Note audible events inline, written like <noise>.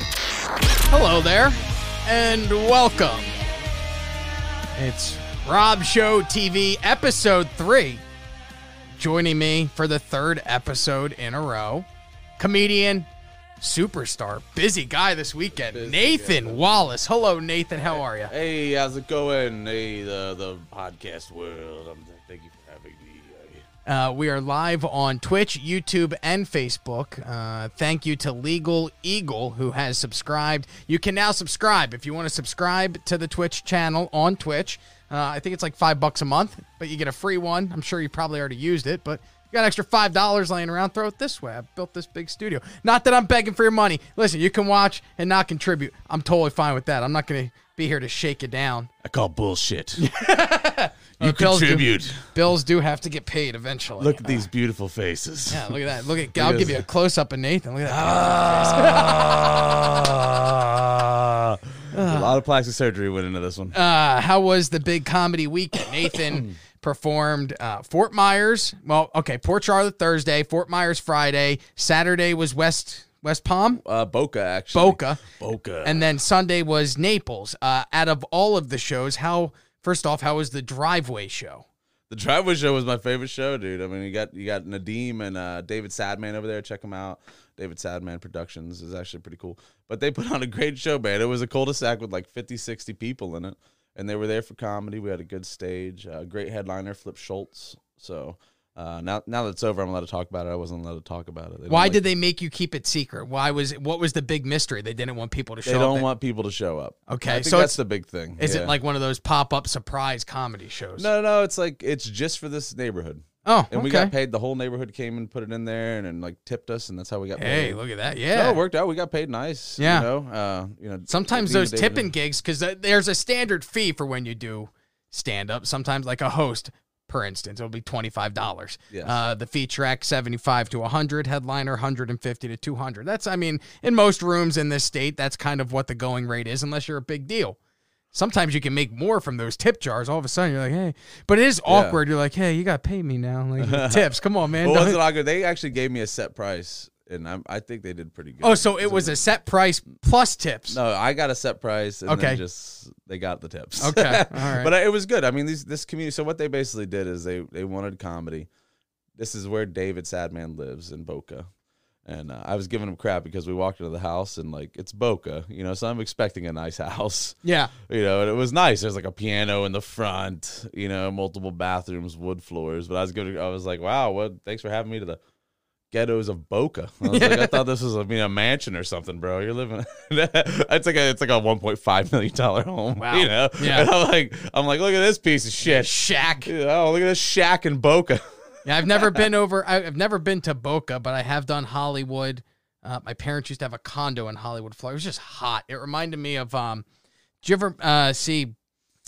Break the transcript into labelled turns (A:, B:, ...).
A: Hello there, and welcome. It's Rob Show TV, episode three. Joining me for the third episode in a row, comedian, superstar, busy guy this weekend,
B: Busy
A: Nathan
B: guy.
A: Wallace. Hello, Nathan. How are you?
B: Hey, how's it going? Hey, the the podcast world. I'm, thank you for having me.
A: Uh, we are live on Twitch, YouTube, and Facebook. Uh, thank you to Legal Eagle who has subscribed. You can now subscribe if you want to subscribe to the Twitch channel on Twitch. Uh, I think it's like five bucks a month, but you get a free one. I'm sure you probably already used it, but you got an extra five dollars laying around. Throw it this way. I built this big studio. Not that I'm begging for your money. Listen, you can watch and not contribute. I'm totally fine with that. I'm not going to be here to shake you down.
B: I call bullshit. <laughs> you
A: tells Oh, you-
B: contribute.
A: Bills do have to get paid eventually.
B: Look at these beautiful faces.
A: Yeah,
B: <laughs>
A: look at that. Look at. I'll give you a close up of Nathan. Look at that.
B: Ah. a lot of plastic surgery went into this one.
A: <laughs> Uh, how was the big comedy
B: <clears throat>
A: weekend? Nathan performed uh, Fort Myers. Well, okay, Port Charlotte Thursday, Fort Myers Friday, Saturday was West West Palm,
B: Uh, Boca, actually.
A: Boca,
B: Boca.
A: and then Sunday was Naples. Uh, out of all of the shows, how first off, how was the driveway show?
B: the driveway show was my favorite show, dude. I mean, you got you got Nadim and uh, David Sadman over there. Check them out. David Sadman Productions is actually pretty cool. But they put on a great show, man. It was a cul-de-sac with like 50, 60 people in it, and they were there for comedy. We had a good stage. Uh, great headliner, Flip Schultz. So uh, now now that it's over, I'm allowed to talk about it. I wasn't allowed to talk about it.
A: Why did they make you keep it secret? Why was what was the big mystery? They didn't want people to show
B: They
A: up.
B: don't want people to show up.
A: Okay,
B: I think
A: so it's-
B: that's the big thing.
A: Is
B: Yeah.
A: it like one of those pop up surprise comedy shows?
B: No, no, it's like it's just for this neighborhood.
A: Oh,
B: And
A: okay.
B: we got paid. The whole neighborhood came and put it in there, and, and like tipped us, and that's how we got paid.
A: Hey, look at that. Yeah.
B: No, it worked out. We got paid nice.
A: Yeah.
B: You know, uh, you know
A: Sometimes
B: at the end
A: those
B: of the day,
A: tipping gigs, because there's a standard fee for when you do stand up. Sometimes, like a host, for instance, it'll be twenty five dollars.
B: Yes.
A: Uh, the fee track seventy five to hundred, headliner hundred and fifty to two hundred. That's, I mean, in most rooms in this state, that's kind of what the going rate is, unless you're a big deal. Sometimes you can make more from those tip jars. All of a sudden, you're like, hey, but it is awkward. You're like, hey, you got to pay me now.
B: <laughs>
A: Like tips, come on, man. <laughs>
B: Well, it
A: Don't-
B: wasn't all good. They actually gave me a set price, and I'm, I think they did pretty good.
A: oh, so it was a set price plus tips.
B: No, I got a set price, and
A: Okay.
B: then just they got the tips. <laughs>
A: Okay, all right.
B: but I, it was good. I mean, these this community. So what they basically did is they they wanted comedy. This is where David Sadman lives in Boca, and uh, I was giving him crap because we walked into the house and like it's Boca, you know. So I'm expecting a nice <laughs> house.
A: Yeah.
B: you know, and it was nice. There's like a piano in the front, you know, multiple bathrooms, wood floors. But I was good. I was like, wow, what? Thanks for having me to the ghettos of Boca. I was
A: <laughs>
B: like, I thought this was I mean, a mansion or something, bro. You're living. <laughs> it's like a it's like a 1.5 million dollar home.
A: Wow.
B: You know.
A: Yeah.
B: And I'm like, I'm like, look at this piece of shit.
A: Shack.
B: Oh, look at this shack in Boca. <laughs>
A: Yeah, I've never been over. I- I've never been to Boca, but I have done Hollywood. Uh, my parents used to have a condo in Hollywood, Florida. It was just hot. It reminded me of. Um, did you ever uh, see